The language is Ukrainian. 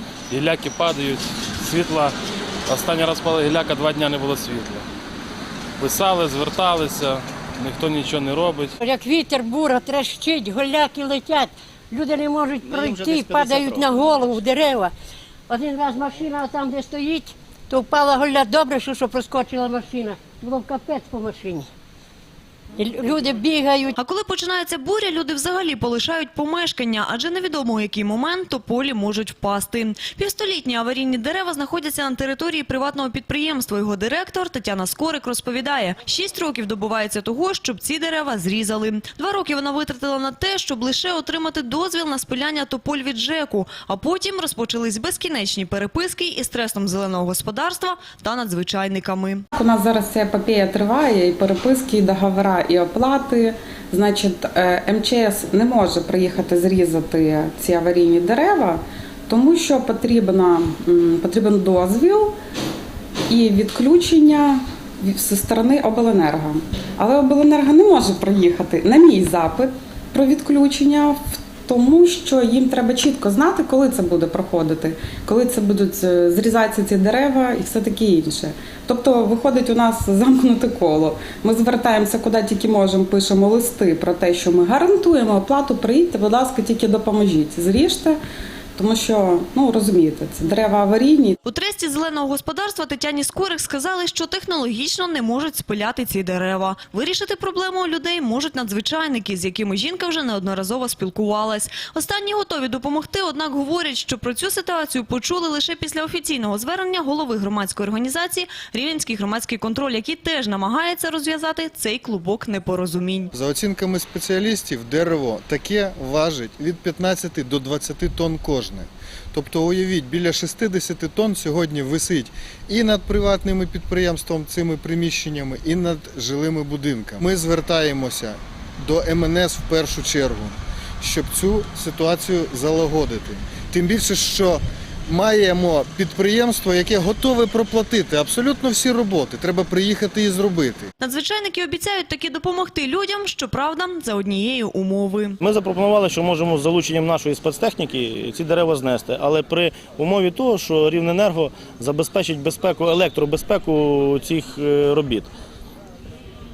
Гіляки падають, світла. Останній раз пала гіляка, два дні не було світла. Писали, зверталися, ніхто нічого не робить. Як вітер, бура, трещить, голяки летять, люди не можуть пройти, падають на голову дерева. Один раз машина там, де стоїть, то впала голя Добре, що, що проскочила машина. Було в капець по машині. Люди бігають. А коли починається буря, люди взагалі полишають помешкання, адже невідомо у який момент тополі можуть впасти. Півстолітні аварійні дерева знаходяться на території приватного підприємства. Його директор Тетяна Скорик розповідає, шість років добувається того, щоб ці дерева зрізали. Два роки вона витратила на те, щоб лише отримати дозвіл на спиляння тополь від ЖЕКу, а потім розпочались безкінечні переписки із стресом зеленого господарства та надзвичайниками. У нас зараз ця епопея триває, і переписки, і договори, і оплати. Значить, е, МЧС не може приїхати зрізати ці аварійні дерева, тому що потрібна, потрібен дозвіл і відключення зі сторони обленерго. Але обленерго не може приїхати на мій запит про відключення. в Тому що їм треба чітко знати, коли це буде проходити, коли це будуть е, зрізатися ці дерева і все таке інше. Тобто виходить у нас замкнуте коло. Ми звертаємося куди тільки можемо, пишемо листи про те, що ми гарантуємо оплату. Приїдьте, будь ласка, тільки допоможіть. Зріжте, тому що ну розумієте, це дерева аварійні. У тресті зеленого господарства Тетяні Скорик сказали, що технологічно не можуть спиляти ці дерева. Вирішити проблему людей можуть надзвичайники, з якими жінка вже неодноразово спілкувалась. Останні готові допомогти, однак говорять, що про цю ситуацію почули лише після офіційного звернення голови громадської організації Рівненський громадський контроль, який теж намагається розв'язати цей клубок непорозумінь. За оцінками спеціалістів, дерево таке важить від 15 до 20 тонн кожне. Тобто, уявіть, біля 60 тонн сьогодні висить і над приватними підприємством цими приміщеннями, і над жилими будинками. Ми звертаємося до МНС в першу чергу, щоб цю ситуацію залагодити. Тим більше, що маємо підприємство, яке готове проплатити абсолютно всі роботи. Треба приїхати і зробити. Надзвичайники обіцяють таки допомогти людям, щоправда, за однієї умови. Ми запропонували, що можемо з залученням нашої спецтехніки ці дерева знести, але при умові того, що Рівненерго забезпечить безпеку, електробезпеку цих е, робіт.